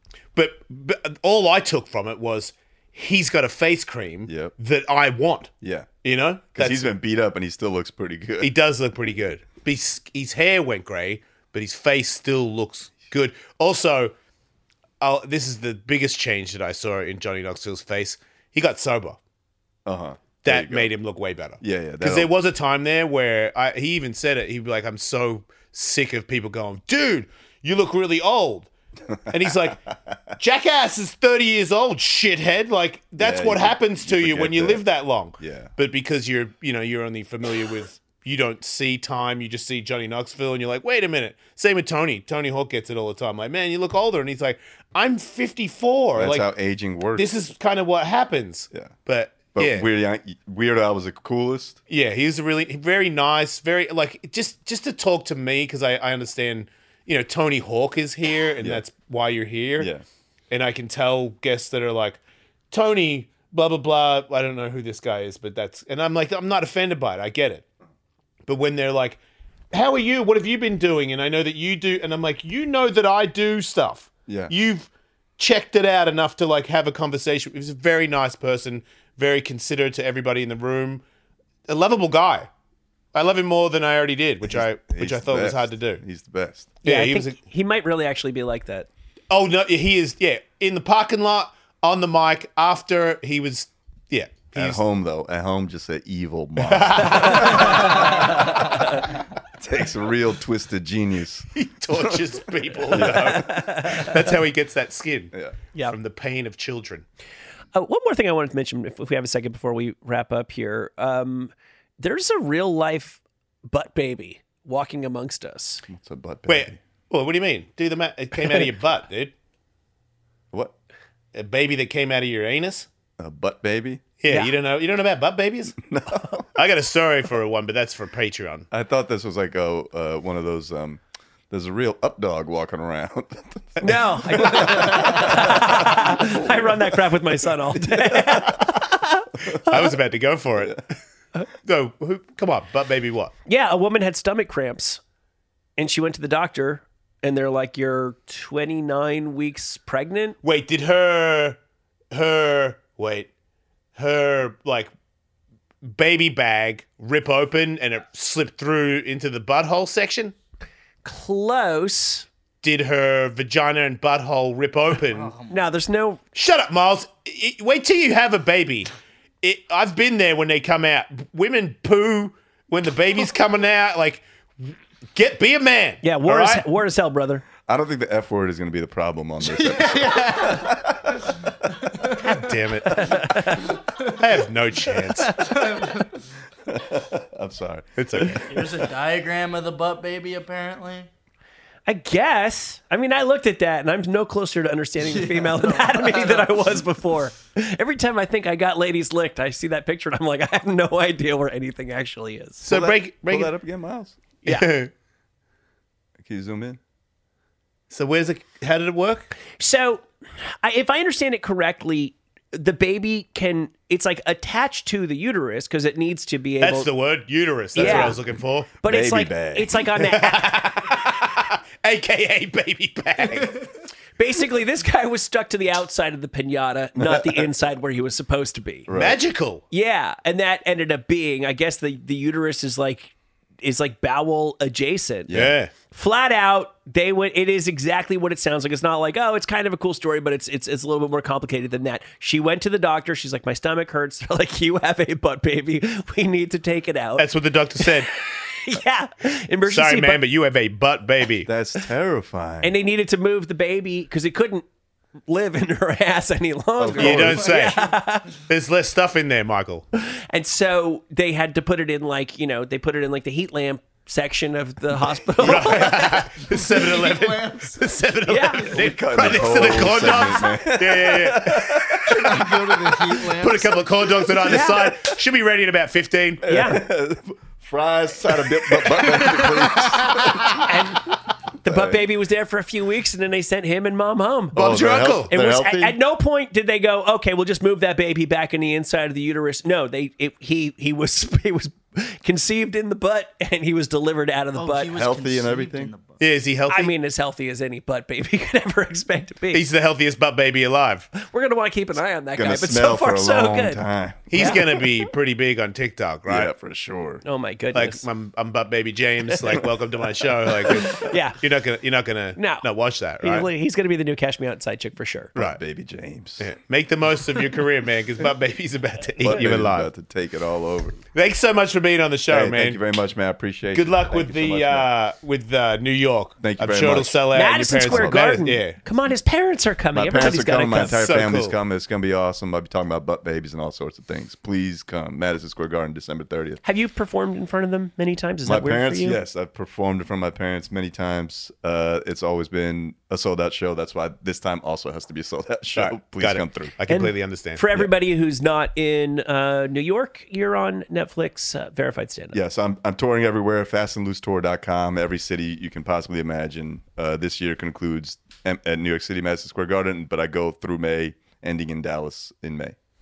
but, but all I took from it was he's got a face cream Yep. that I want. yeah, You know, because That's- he's been beat up and he still looks pretty good. He does look pretty good. But His, his hair went grey, but his face still looks good. Also, i this is the biggest change that I saw in Johnny Knoxville's face. He got sober. uh huh. That made him look way better. Yeah, yeah. Because that'll- there was a time there where I, he even said it. He'd be like, I'm so sick of people going, dude, you look really old. And he's like, Jackass is 30 years old, shithead. Like, that's Yeah, what you- happens to you you, when forget you that. live that long. Yeah. But because you're, you know, you're only familiar with, you don't see time, you just see Johnny Knoxville, and you're like, wait a minute. Same with Tony. Tony Hawk gets it all the time. Like, man, you look older. And he's like, I'm 54. That's like, how aging works. this is kind of what happens. Yeah. But, but yeah. Weird Yan- Weird Al was the coolest. Yeah, he was really very nice, very like just just to talk to me because I I understand you know Tony Hawk is here and that's why you're here. Yeah. and I can tell guests that are like Tony blah blah blah. I don't know who this guy is, but that's and I'm like I'm not offended by it. I get it. But when they're like, "How are you? What have you been doing?" and I know that you do, and I'm like, you know that I do stuff. Yeah. you've checked it out enough to like have a conversation. He was a very nice person, very considerate to everybody in the room a lovable guy. I love him more than I already did, which I which He's I the thought was best. hard to do. He's the best. Yeah, I he was. A, think he might really actually be like that. oh no, he is. Yeah, in the parking lot, on the mic, after he was. Yeah, At he's. home though, at home, just an evil monster. Takes a real twisted genius. He tortures people. you know? That's how he gets that skin. Yeah. Yeah. From the pain of children. Uh, one more thing I wanted to mention, if, if we have a second before we wrap up here, um, there's a real life butt baby walking amongst us. It's a butt. Wait. baby. Well, what do you mean? Do the math. It came out of your butt, dude. what? A baby that came out of your anus. A butt baby? Yeah, you don't know you don't know about butt babies? No. I got a story for one, but that's for Patreon. I thought this was like a uh, one of those. Um, there's a real up dog walking around. No, I, I run that crap with my son all day. I was about to go for it. Go, who, come on, butt baby, what? Yeah, a woman had stomach cramps, and she went to the doctor, and they're like, "You're 29 weeks pregnant." Wait, did her her wait her like baby bag rip open and it slipped through into the butthole section? Close. Did her vagina and butthole rip open? Um, No, there's no. Shut up, Miles. I- I- wait till you have a baby. It, I've been there when they come out. Women poo when the baby's coming out. Like, get be a man. Yeah, war, all is, right? war is hell, brother. I don't think the F word is going to be the problem on this. Damn it. I have no chance. I'm sorry. It's okay. There's a diagram of the butt baby, apparently. I guess. I mean, I looked at that, and I'm no closer to understanding the female anatomy than I was before. Every time I think I got ladies licked, I see that picture, and I'm like, I have no idea where anything actually is. So Pull that- break break pull it. that up again, Miles. Yeah. Can you zoom in? so where's it? How did it work? So, I, if I understand it correctly, the baby can. It's like attached to the uterus because it needs to be able. That's the word uterus. That's what Yeah. I was looking for. but it's baby like bag. it's like on that. AKA baby bag. basically, this guy was stuck to the outside of the pinata, not the inside where he was supposed to be. Magical. Yeah, and that ended up being, I guess the the uterus is like is like bowel adjacent. Yeah. Flat out, they went. It is exactly what it sounds like. It's not like oh, it's kind of a cool story, but it's it's it's a little bit more complicated than that. She went to the doctor. She's like, my stomach hurts. They're like, you have a butt baby. We need to take it out. That's what the doctor said. yeah, emergency. Sorry, man, butt- but you have a butt baby. That's terrifying. and they needed to move the baby because it couldn't live in her ass any longer. You don't say. There's less stuff in there, Michael. And so they had to put it in like, you know, they put it in like the heat lamp section of the hospital. 7 Eleven. Lamps. 7 Yeah. Eleven. Cut Right next to the whole condoms. segment, man. Yeah, yeah, yeah. Go to the heat lamps. Put a couple of corn dogs on either side. Should be ready in about 15. yeah. Fries, side of dip, but, but, please. The butt baby was there for a few weeks and then they sent him and mom home. Bob's your uncle. It They're was at, healthy? at no point did they go, okay, we'll just move that baby back in the inside of the uterus. No, they it, he he was he was conceived in the butt and he was delivered out of the butt. Oh, he was healthy and conceived everything? in the butt. Yeah, is he healthy? I mean, as healthy as any butt baby could ever expect to be. he's the healthiest butt baby alive. We're gonna want to keep an eye on that guy, gonna but smell so for far a so long good. time. He's going to be pretty big on TikTok, right? Yeah, for sure. Oh my Like goodness! I'm, I'm butt baby James. Like welcome to my show. Like yeah, you're not gonna you're not gonna No. not watch that, He- right? he's gonna be the new Cash Me Outside chick for sure. right. Baby James. Make the most of your career, man, because Butt Baby's about to eat Butt you baby's alive. about to take it all over. Thanks so much for being on the show, Hey, man. thank you very much, man. I appreciate Good you. luck Thank with you so the much, man. uh, with uh, New York. Thank you I'm very sure it'll much. sell out. and your Madison parents Square will love it. Garden. Yeah. Come on, his parents are coming. My parents are Everybody's got to coming. My come. entire So family's cool. coming. It's going to be awesome. I'll be talking about butt babies and all sorts of things. Please come. Madison Square Garden, December 30th. Have you performed in front of them many times? Is my that weird parents, for you? yes. I've performed in front of my parents many times. Uh, it's always been a sold out show. That's why this time also has to be a sold out show. All right, Please got it. come through. I And completely understand. For everybody who's not in uh, New York, you're on Netflix uh, Verified Stand Up. Yes, I'm, I'm touring everywhere, fastandloosetour.com, every city you can possibly imagine. Uh, this year concludes M- at New York City, Madison Square Garden, but I go through May, ending in Dallas in May.